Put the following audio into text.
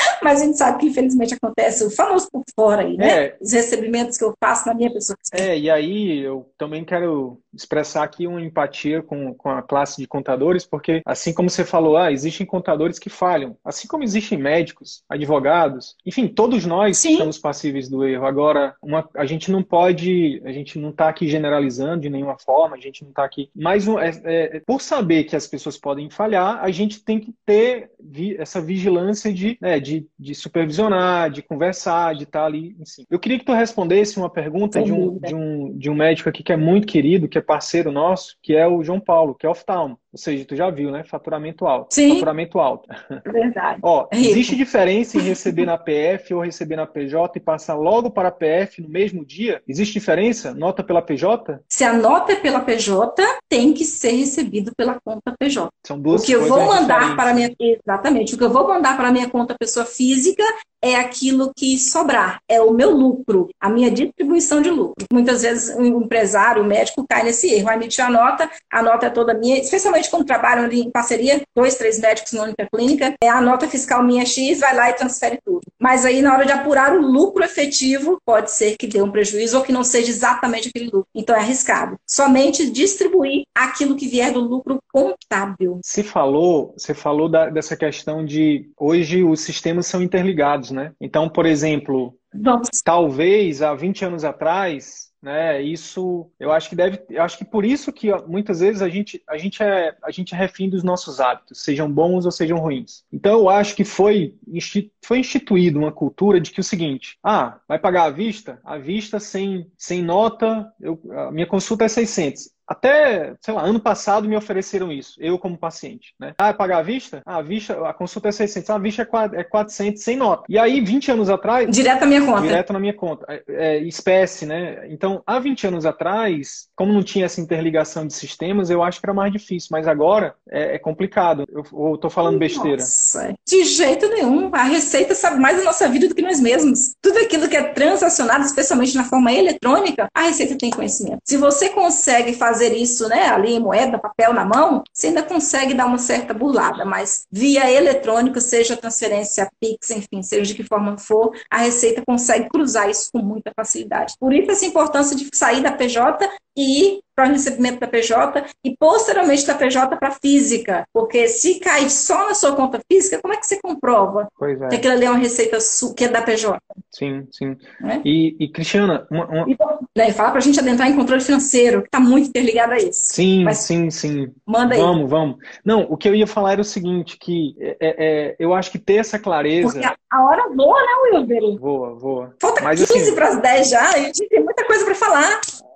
Mas a gente sabe que infelizmente acontece o famoso por fora aí, né? É. Os recebimentos que eu faço na minha pessoa. É, e aí eu também quero expressar aqui uma empatia com, com a classe de contadores, porque assim como você falou, ah, existem contadores que falham, assim como existem médicos, advogados, enfim, todos nós Sim. estamos passíveis do erro. Agora, uma, a gente não pode, a gente não está aqui generalizando de nenhuma forma, a gente não está aqui. Mas é, é, por saber que as pessoas podem falhar, a gente tem que ter vi, essa vigilância de, né, de, de, supervisionar, de conversar, de estar tá ali em cima. Eu queria que tu respondesse uma pergunta de um, de, um, de um médico aqui que é muito querido, que é parceiro nosso, que é o João Paulo, que é oftalmo. Ou seja, tu já viu, né? Faturamento alto. Sim. Faturamento alto. Verdade. Ó, é existe diferença em receber na PF ou receber na PJ e passar logo para a PF no mesmo dia? Existe diferença? Nota pela PJ? Se a nota é pela PJ, tem que ser recebido pela conta PJ. São duas O que eu vou mandar para minha exatamente, o que eu vou mandar para minha conta pessoa física é aquilo que sobrar, é o meu lucro, a minha distribuição de lucro. Muitas vezes o empresário, o médico cai nesse erro, vai emitir a nota, a nota é toda minha, especialmente quando trabalham em parceria, dois, três médicos na única clínica, é a nota fiscal minha X, vai lá e transfere tudo. Mas aí na hora de apurar o lucro efetivo, pode ser que dê um prejuízo ou que não seja exatamente aquele lucro. Então é arriscado. Somente distribuir aquilo que vier do lucro contábil. Se falou, você falou da, dessa questão de hoje os sistemas são interligados, né? Então, por exemplo, Vamos. talvez há 20 anos atrás né? Isso, eu acho que deve, eu acho que por isso que muitas vezes a gente, a gente é, a gente é refém dos nossos hábitos, sejam bons ou sejam ruins. Então eu acho que foi foi instituído uma cultura de que o seguinte, ah, vai pagar à vista, à vista sem sem nota, eu, a minha consulta é 600. Até, sei lá, ano passado me ofereceram isso, eu como paciente. Né? Ah, é pagar à vista? Ah, a vista, a consulta é 600, ah, a vista é 400 é sem nota. E aí, 20 anos atrás... Direto na minha conta. Direto na minha conta. É, é, espécie, né? Então, há 20 anos atrás, como não tinha essa interligação de sistemas, eu acho que era mais difícil. Mas agora é, é complicado. Eu estou falando besteira. Nossa, de jeito nenhum. A Receita sabe mais da nossa vida do que nós mesmos. Tudo aquilo que é transacionado, especialmente na forma eletrônica, a Receita tem conhecimento. Se você consegue fazer fazer isso, né, ali moeda, papel na mão, você ainda consegue dar uma certa burlada, mas via eletrônico, seja transferência Pix, enfim, seja de que forma for, a Receita consegue cruzar isso com muita facilidade. Por isso essa importância de sair da PJ e para o recebimento da PJ e posteriormente da PJ para física, porque se cair só na sua conta física, como é que você comprova é. que aquilo ali é uma receita que é da PJ? Sim, sim. É? E, e, Cristiana, uma, uma... E, né, fala para a gente adentrar em controle financeiro, que está muito interligado a isso. Sim, Mas, sim, sim. Manda aí. Vamos, vamos. Não, o que eu ia falar era o seguinte, que é, é, é eu acho que ter essa clareza... Porque a, a hora voa, né, Wilber? Voa, voa. Falta Mas, 15 assim... para as 10 já, a gente tem muita coisa para falar.